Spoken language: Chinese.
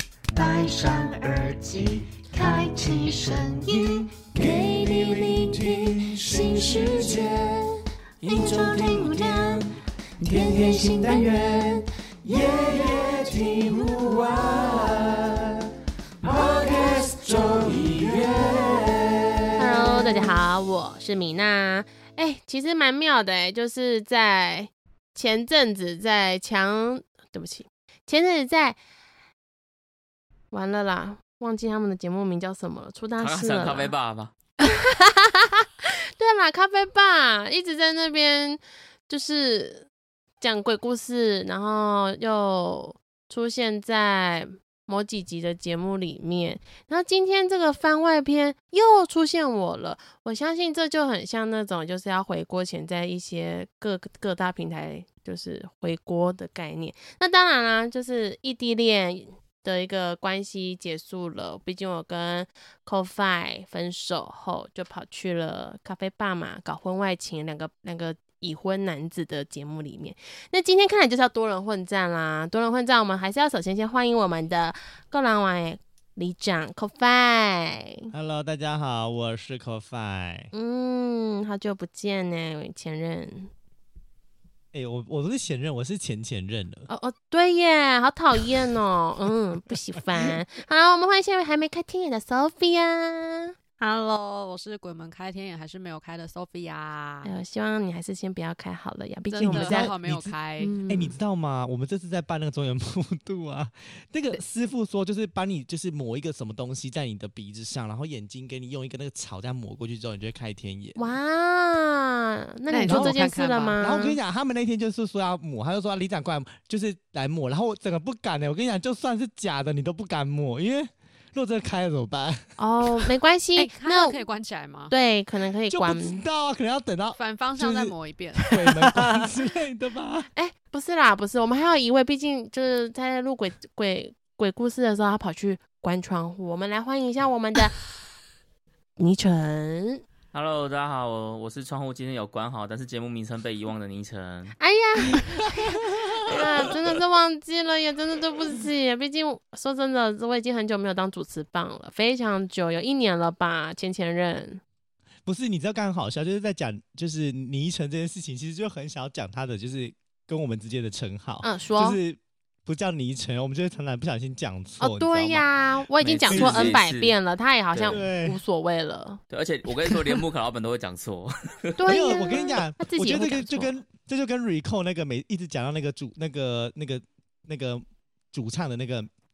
戴上耳机，开启声音，给你聆听新世界。一周听五天，天天新单元，夜夜听不完。Podcast 周一月， Hello，大家好，我是米娜。哎、其实蛮妙的哎、就是在前阵子在强，对不起，前阵子在完了啦，忘记他们的节目名叫什么了，出大唐事山了啦。咖啡吧吧，对啦，咖啡吧一直在那边就是讲鬼故事，然后又出现在某几集的节目里面。然后今天这个番外篇又出现我了，我相信这就很像那种就是要回锅前在一些各各大平台就是回锅的概念。那当然啦、就是异地恋。的一个关系结束了，毕竟我跟 c o f i 分手后，就跑去了咖啡吧嘛，搞婚外情，两个两个已婚男子的节目里面。那今天看来就是要多人混战啦，多人混战，我们还是要首先先欢迎我们的够狼王里长 c o f i Hello，大家好，我是 CoFi。哎、嗯，好久不见呢，前任。哎我我不是前任，我是前前任了。哦哦，对耶，好讨厌哦，嗯，不喜欢。好，我们欢迎下一位还没开天眼的 Sophia。 Hello，我是鬼门开天眼还是没有开的 Sophia。哎呦，希望你还是先不要开好了呀，毕真竟我们的在还好没有开。嗯哎、你知道吗？我们这次在办那个中原普渡啊， 那个师傅说就是把你就是抹一个什么东西在你的鼻子上，然后眼睛给你用一个那个草这样抹过去之后，你就会开天眼。哇，那那你你做让这我件看事看了吧吗？然后我跟你讲，他们那天就是说要抹，他就说李啊长过来，就是来抹，然后我整个不敢呢、我跟你讲，就算是假的，你都不敢抹，因为如果真的开了怎么办？ 哦，没关系，哎，开那了可以关起来吗？对，可能可以就不关。知道啊，可能要等到反方向再磨一遍。鬼门关之类的吧。哎、不是啦，不是，我们还有一位，毕竟就是在录鬼鬼鬼故事的时候，他跑去关窗户。我们来欢迎一下我们的 倪晨。 Hello，大家好，我我是窗户今天有关好，但是节目名称被遗忘的倪晨。哎呀，啊，真的是忘记了耶，真的对不起。毕竟说真的，我已经很久没有当主持棒了，非常久，有一年了吧，前前任。不是，你知道刚刚好笑，就是在讲就是倪晨这件事情，其实就很少讲他的就是跟我们之间的称号，嗯，说。就是不叫倪晨，我们就是常常不小心讲错。哦，对你知道吗、呀、我已经每讲次错每 N 百次遍了，他也好像对无所谓了。对，而且我跟你说，连木可老板都会讲错。 对没有呀，我跟你讲他自，己我也觉得会讲这个就错跟这就跟 Rico 那个每一直讲到那个主那个那个那个主唱的那个